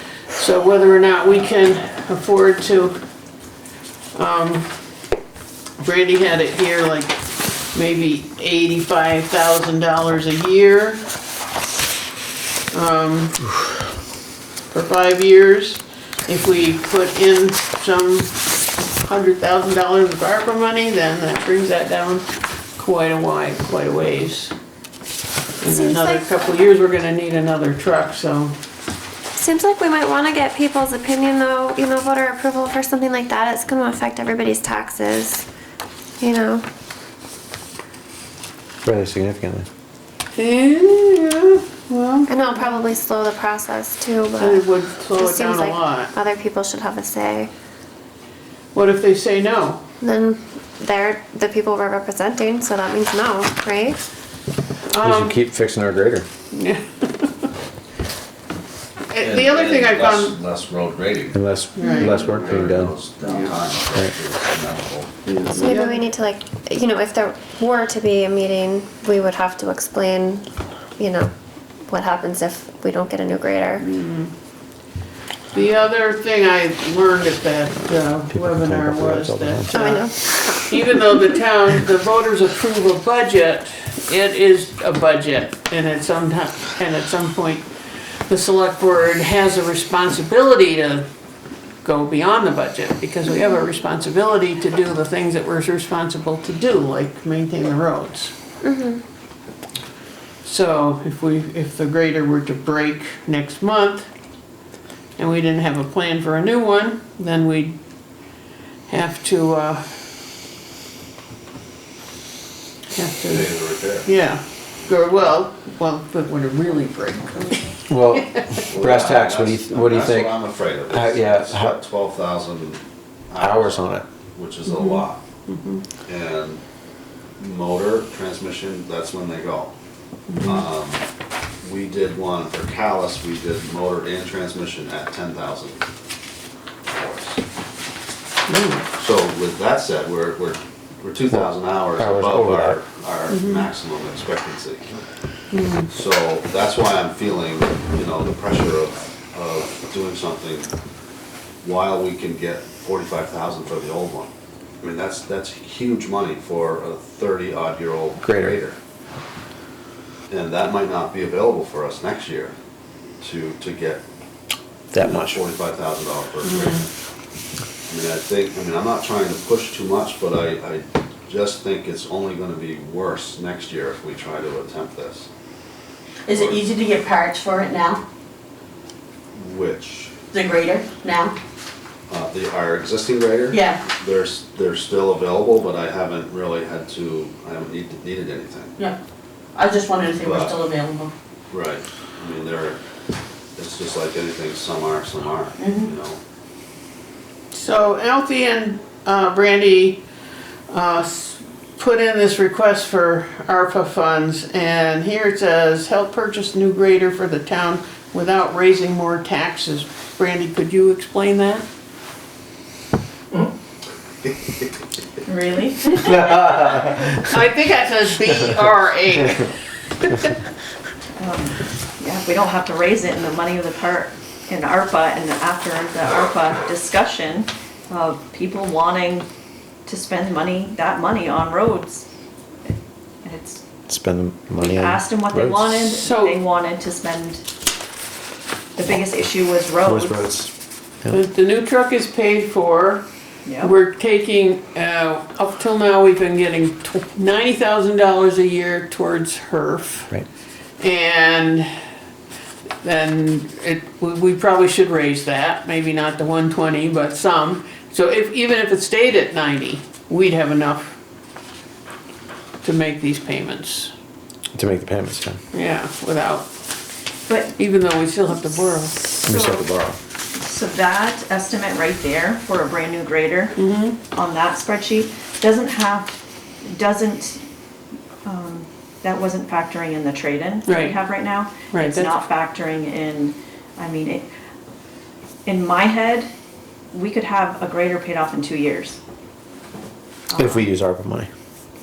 So whether or not we can afford to, um, Brandy had it here like maybe eighty-five thousand dollars a year. Um, for five years, if we put in some hundred thousand dollars of ARPA money, then that brings that down quite a while, quite a ways. In Seems another like- couple of years, we're gonna need another truck, so. Seems like we might want to get people's opinion though, you know, voter approval for something like that. It's going to affect everybody's taxes, you know. Really significantly. Yeah, well, And it'll probably slow the process too, but it would slow it just down seems a like lot. other people should have a say. What if they say no? Then they're the people we're representing, so that means no, right? We Um, Um, should keep fixing our grader. Yeah. Eh, And- The other and thing I less- found, Less road grading. Unless, Right. less work being done. Those downtimes, that's amenable. So maybe we need to like, you know, if there were to be a meeting, we would have to explain, you know, what happens if we don't get a new grader. Mm. the other thing I learned at that uh, People complain about webinar the was roads all the that. Oh, I uh, know. even though the town, the voters approve a budget, it is a budget, and at some time, and at some point, the select board has a responsibility to go beyond the budget, because we have a responsibility to do the things that we're responsible to do, like maintain the roads. So if we, if the grader were to break next month, and we didn't have a plan for a new one, then we'd have to, uh, have They to, do the repair. yeah, go, well, well, if it were to really break. Well, brass Well, tacks, what do that's- you, what do you that's think? what I'm afraid of. How- It's- yeah, It's how- about twelve thousand Hours on it. Which is a lot. And motor, transmission, that's when they go. Um, We did one for Callis, we did motor and transmission at ten thousand hours. So with that said, we're, we're, we're two thousand hours Hours above over our, our maximum expectancy. So that's why I'm feeling, you know, the pressure of, of doing something while we can get forty-five thousand for the old one. I mean, that's, that's huge money for a thirty-odd-year-old Grader. grader. And that might not be available for us next year to, to get That much. Forty-five thousand dollar per grader. I mean, I think, I mean, I'm not trying to push too much, but I, I just think it's only gonna be worse next year if we try to attempt this. Is it easy to get parts for it now? Which, The grader now? uh, the, our existing grader? Yeah, They're, s- they're still available, but I haven't really had to, I haven't need- needed anything. yeah. I just wanted to see what's still available. Right, I mean, they're, it's just like anything, some are, some aren't, you know? So Alfie and uh, Brandy uh, s- put in this request for ARPA funds, and here it says, help purchase new grader for the town without raising more taxes. Brandy, could you explain that? Really? I think that says B-R-A. Um, Yeah, we don't have to raise it in the money of the part in ARPA and after the ARPA discussion of people wanting to spend money, that money on roads. And it's, Spend the money we on. asked them what they roads. wanted, So- they wanted to spend, the biggest issue was Most roads. roads. The the new truck is paid for. Yeah, We're taking, uh, up till now, we've been getting tw- $90,000 a year towards HERF. Right. And then it, we- we probably should raise that, maybe not the one twenty, but some. So if, even if it stayed at ninety, we'd have enough to make these payments, To make the payments, yeah. yeah, without, but, even though we still have to borrow. We just have so, to borrow. so that estimate right there for a brand new grader Mm-hmm. on that spreadsheet doesn't have, doesn't um, that wasn't factoring in the trade-in that Right. we have right now. Right, It's that's- not factoring in, I mean, it, in my head, we could have a grader paid off in two years. If we use ARPA money.